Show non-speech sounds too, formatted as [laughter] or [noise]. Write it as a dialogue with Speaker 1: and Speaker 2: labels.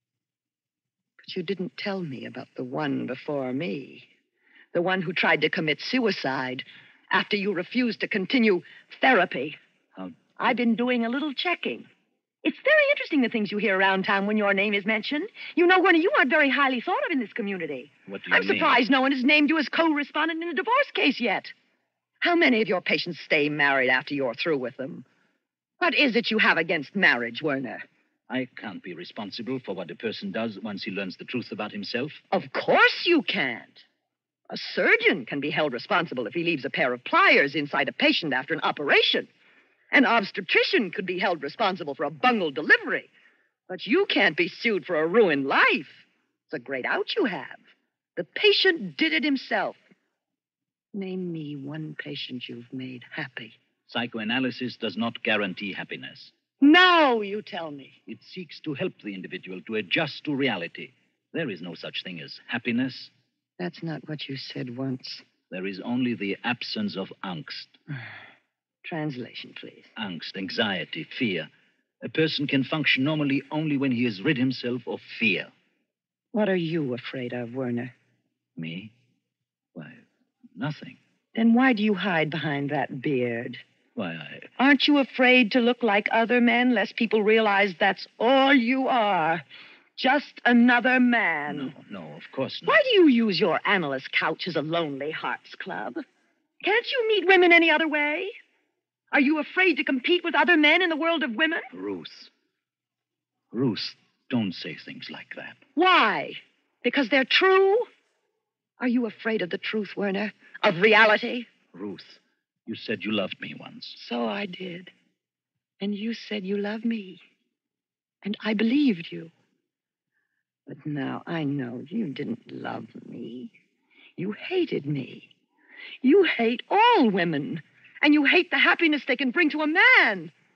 Speaker 1: But you didn't tell me about the one before me. The one who tried to commit suicide after you refused to continue therapy.
Speaker 2: How-
Speaker 1: I've been doing a little checking. It's very interesting the things you hear around town when your name is mentioned. You know, Werner, you aren't very highly thought of in this community.
Speaker 2: What do you
Speaker 1: I'm
Speaker 2: mean?
Speaker 1: surprised no one has named you as co-respondent in a divorce case yet. How many of your patients stay married after you're through with them? What is it you have against marriage, Werner?
Speaker 2: I can't be responsible for what a person does once he learns the truth about himself.
Speaker 1: Of course you can't. A surgeon can be held responsible if he leaves a pair of pliers inside a patient after an operation. An obstetrician could be held responsible for a bungled delivery. But you can't be sued for a ruined life. It's a great out you have. The patient did it himself. Name me one patient you've made happy.
Speaker 2: Psychoanalysis does not guarantee happiness.
Speaker 1: Now you tell me.
Speaker 2: It seeks to help the individual to adjust to reality. There is no such thing as happiness.
Speaker 1: That's not what you said once.
Speaker 2: There is only the absence of angst. [sighs]
Speaker 1: Translation, please.
Speaker 2: Angst, anxiety, fear. A person can function normally only when he has rid himself of fear.
Speaker 1: What are you afraid of, Werner?
Speaker 2: Me? Nothing.
Speaker 1: Then why do you hide behind that beard?
Speaker 2: Why, I.
Speaker 1: Aren't you afraid to look like other men, lest people realize that's all you are? Just another man.
Speaker 2: No, no, of course not.
Speaker 1: Why do you use your analyst couch as a lonely hearts club? Can't you meet women any other way? Are you afraid to compete with other men in the world of women?
Speaker 2: Ruth. Ruth, don't say things like that.
Speaker 1: Why? Because they're true? Are you afraid of the truth, Werner? Of reality?
Speaker 2: Ruth, you said you loved me once.
Speaker 1: So I did. And you said you love me. And I believed you. But now I know you didn't love me. You hated me. You hate all women. And you hate the happiness they can bring to a man.